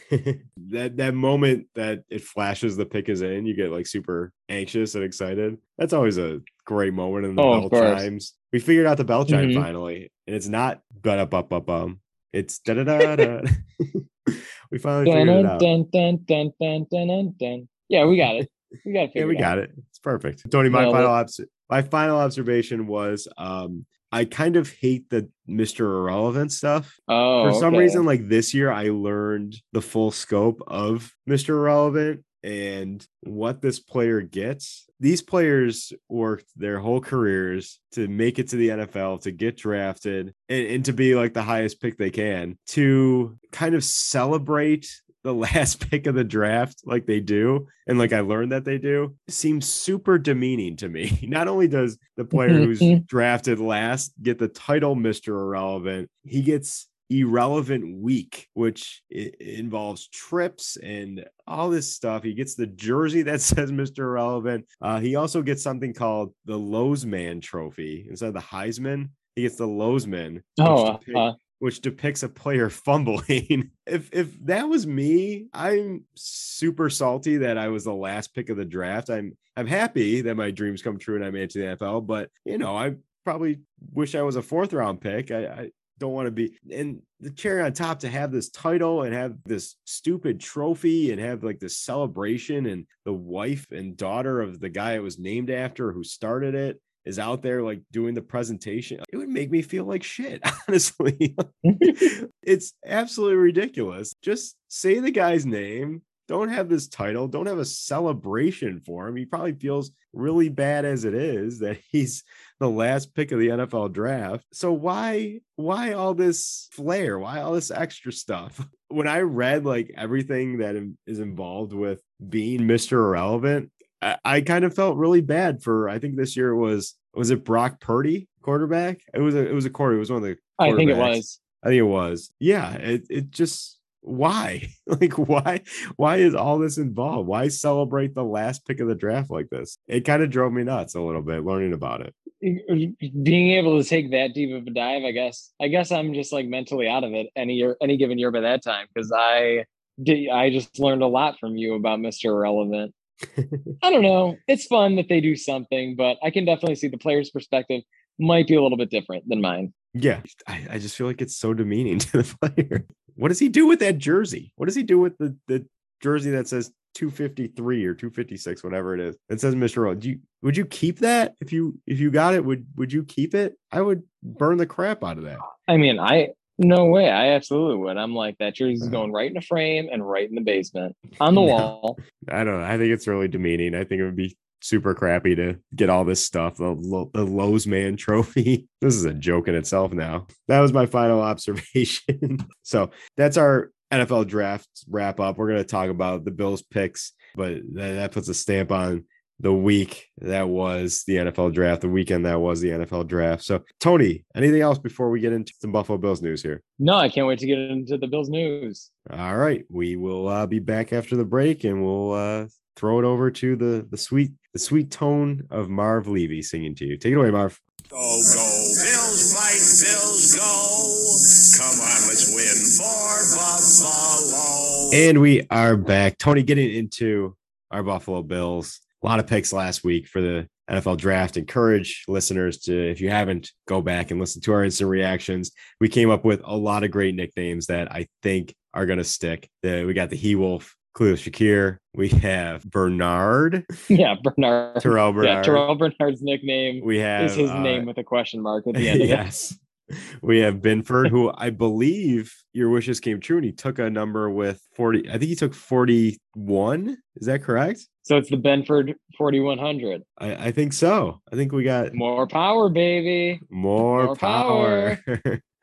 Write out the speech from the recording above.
that that moment that it flashes the pick is in, you get like super anxious and excited. That's always a great moment in the Oh, bell course. chimes. We figured out the bell chime Mhm. finally, and it's not but up up up um. It's da da da da. We finally Dun, figured it out. dun, dun, dun, dun, dun, dun, dun. Yeah, we got it. We got it. Yeah, we got it. It's perfect. Tony, my Nailed final obs- my final observation was um I kind of hate the Mr. Irrelevant stuff. Oh, For some okay. reason, like this year, I learned the full scope of Mr. Irrelevant and what this player gets. These players worked their whole careers to make it to the NFL, to get drafted, and, and to be like the highest pick they can, to kind of celebrate the last pick of the draft like they do and like i learned that they do seems super demeaning to me. Not only does the player who's drafted last get the title mr irrelevant he gets irrelevant week which involves trips and all this stuff. He gets the jersey that says mr irrelevant. Uh, he also gets something called the lowsman trophy instead of the heisman. He gets the which Oh, uh, which depicts a player fumbling. if if that was me, I'm super salty that I was the last pick of the draft. I'm I'm happy that my dreams come true and I made it to the NFL, but you know, I probably wish I was a fourth round pick. I, I don't want to be and the cherry on top to have this title and have this stupid trophy and have like this celebration and the wife and daughter of the guy it was named after who started it is out there like doing the presentation, it would make me feel like shit, honestly. it's absolutely ridiculous. Just say the guy's name. Don't have this title. Don't have a celebration for him. He probably feels really bad as it is that he's the last pick of the NFL draft. So why why all this flair? Why all this extra stuff? When I read like everything that is involved with being Mr. Irrelevant, I, I kind of felt really bad for. I think this year it was was it Brock Purdy quarterback? It was a it was a quarter. It was one of the. I think it was. I think it was. Yeah. It it just why like why why is all this involved? Why celebrate the last pick of the draft like this? It kind of drove me nuts a little bit learning about it. being able to take that deep of a dive, I guess. I guess I'm just like mentally out of it any year, any given year by that time because I did. I just learned a lot from you about Mister Irrelevant. I don't know. It's fun that they do something, but I can definitely see the player's perspective might be a little bit different than mine. Yeah, I, I just feel like it's so demeaning to the player. What does he do with that jersey? What does he do with the, the jersey that says 253 or 256, whatever it is? It says Mr. O. Do you would you keep that if you if you got it? Would would you keep it? I would burn the crap out of that. I mean, I no way. I absolutely would. I'm like that jersey's uh-huh. going right in a frame and right in the basement on the No. wall. I don't know. I think it's really demeaning. I think it would be super crappy to get all this stuff. The, Lo- the Lowsman trophy. This is a joke in itself now. That was my final observation. so that's our NFL draft wrap up. We're going to talk about the Bills picks, but that, that puts a stamp on the week that was the NFL draft, the weekend that was the NFL draft. So, Tony, anything else before we get into some Buffalo Bills news here? No, I can't wait to get into the Bills news. All right, we will uh, be back after the break, and we'll uh, throw it over to the the sweet the sweet tone of Marv Levy singing to you. Take it away, Marv. Go, go, Bills fight, Bills go. Come on, let's win for Buffalo. And we are back. Tony, getting into our Buffalo Bills. A lot of picks last week for the NFL draft. Encourage listeners to, if you haven't, go back and listen to our instant reactions. We came up with a lot of great nicknames that I think are going to stick. The, we got the He Wolf, Khalil Shakir. We have Bernard. Yeah, Bernard. Terrell Bernard. Yeah, Terrell Bernard's nickname we have is his uh, name with a question mark at the end of it. yes. We have Binford, who I believe your wishes came true, and he took a number with 40. I think he took 41. Is that correct? So it's the Benford 4100. I, I think so. I think we got More power, baby. more, More power.